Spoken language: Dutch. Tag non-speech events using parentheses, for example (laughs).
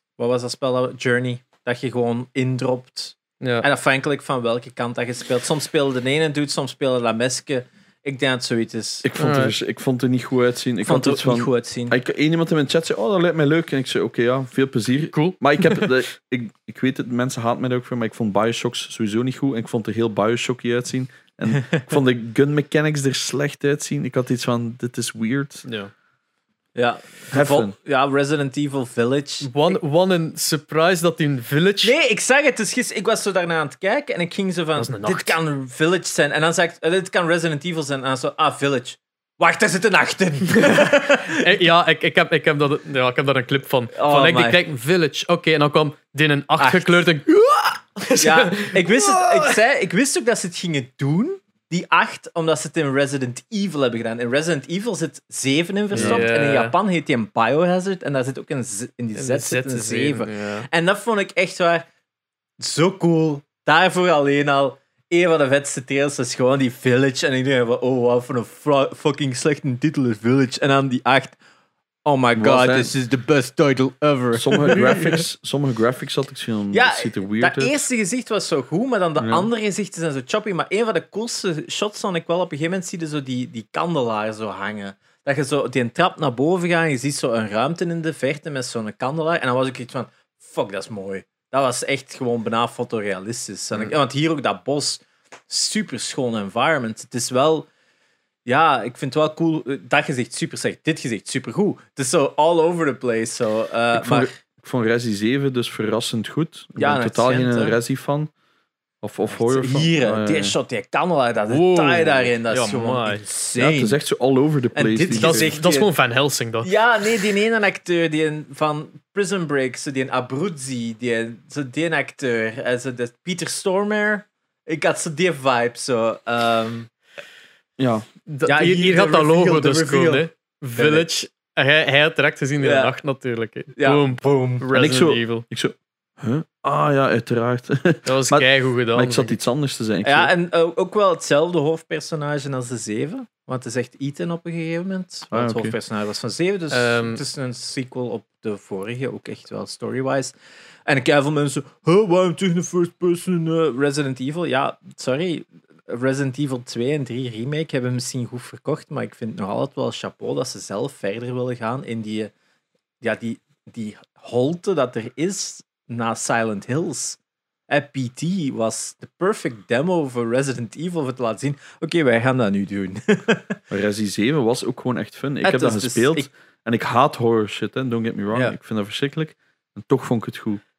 wat was dat spel? dat we- Journey. Dat je gewoon indropt. ja. En afhankelijk van welke kant dat je speelt. Soms speelde de ene doet, soms speelde Lameske. Ik denk dat het zoiets is. Ik Ik, vond het, Alright. er, ik vond het er niet goed uitzien. Ik vond het vond had ook iets van... niet goed uitzien. Ik, één iemand in mijn chat zei, oh, dat lijkt mij leuk. En ik zei, oké, ja, veel plezier. Cool. Maar ik heb... de- ik, ik weet het, mensen haat mij daar ook voor, maar ik vond Bioshock sowieso niet goed. En ik vond er heel Bioshocky uitzien. En ik vond de gun mechanics er slecht uitzien. Ik had iets van, dit is weird. Ja. Ja. Heffen. ja, Resident Evil Village. One, one een surprise dat in Village. Nee, ik zag het. Dus gisteren, ik was zo daarna aan het kijken en ik ging zo Dat is een van, dit nacht. kan Village zijn. En dan zei ik, eh, dit kan Resident Evil zijn. En dan zo, ah, Village. Wacht, daar zit een nacht in. Ik- Eh, ja, ik, ik, heb, ik, heb dat, ja, ik heb daar een clip van. Oh van ik, my. ik denk Village. Oké, en dan kwam dit een 8 Acht. gekleurd. En, (laughs) ja, ik wist, het, ik, zei, ik wist ook dat ze het gingen doen, die acht, omdat ze het in Resident Evil hebben gedaan. In Resident Evil zit zeven in verstopt Ja. en in Japan heet die een Biohazard en daar zit ook een z- in Ah, die zet zit een zeven. Ja. En dat vond ik echt waar zo cool. Daarvoor alleen al. Een van de vetste trails is gewoon die Village. En ik denk van, oh, wat voor een fra- fucking slechte titel is Village. En dan die 8. Oh my Was god, dat- this is the best title ever. Sommige graphics, sommige graphics had ik zoiets van, Ja, Mm, dat ziet er weird Dat uit. eerste gezicht was zo goed, maar dan de Ja. andere gezichten zijn zo choppy. Maar een van de coolste shots vond ik wel op een gegeven moment zie je zo die, die kandelaar zo hangen. Dat dat je zo die trap naar boven gaat en je ziet zo een ruimte in de verte met zo'n kandelaar. En dan was ik iets van, fuck, dat is mooi. Dat was echt gewoon bijna fotorealistisch. En ik- Mm. en Want hier ook dat bos, super schoon environment. Het is wel, ja, ik vind het wel cool. eh, Dat gezicht super slecht, dit gezicht super goed. Het is zo all over the place. Zo. eh, ik, vond, maar ik vond Resi 7 dus verrassend goed. Ik Ja, ben en totaal accent, geen hè. Resi-fan. Of, of horror-fan. hier, eh, Ah, ja, die ja. shot, die kandelaar, dat Wow. detail daarin, dat is Ja, gewoon mooi. Ja, insane. het is echt zo all over the En place. dit die Dat, gezicht is, serie. dat die- is gewoon Van Helsing, dat. Ja, nee, die ene acteur die een, van Prison Break, zo die een Abruzzi, die, een- zo die een acteur, en zo dat Peter Stormare. Ik had zo die vibe zo. ehm, Ja, Dat- Ja, hier, hier hier de gaat dat reveal, logo de dus reveal. komen, hè. Village. En Hij, hij had direct gezien in Ja. de nacht natuurlijk. hè. ja, Boom. boom. Resident zo- Evil. ik zo... Huh? Ah ja, uiteraard. (laughs) Dat was Maar- keigoed gedaan. maar ik zeg. zat iets anders te zijn. Ik Ja, zo- en eh, ook wel hetzelfde hoofdpersonage als de zeven. Want het is echt Ethan op een gegeven moment. Want het Ah, oké. hoofdpersonage was van zeven, dus Ehm. het is een sequel op de vorige, ook echt wel story-wise. En ik heb veel mensen, huh, waarom terug naar first person eh, Resident Evil? Ja, sorry, Resident Evil 2 en 3 remake hebben misschien goed verkocht, maar ik vind nog altijd wel chapeau dat ze zelf verder willen gaan in die, eh, ja, die, die holte dat er is na Silent Hills. En PT was de perfect demo voor Resident Evil voor te laten zien. Oké, wij gaan dat nu doen. (laughs) Maar Resi 7 was ook gewoon echt fun. Ik Het heb dat is dus- gespeeld. ik- En ik haat horror shit, hè. don't get me wrong. Ja. Ik vind dat verschrikkelijk. En toch vond ik het goed.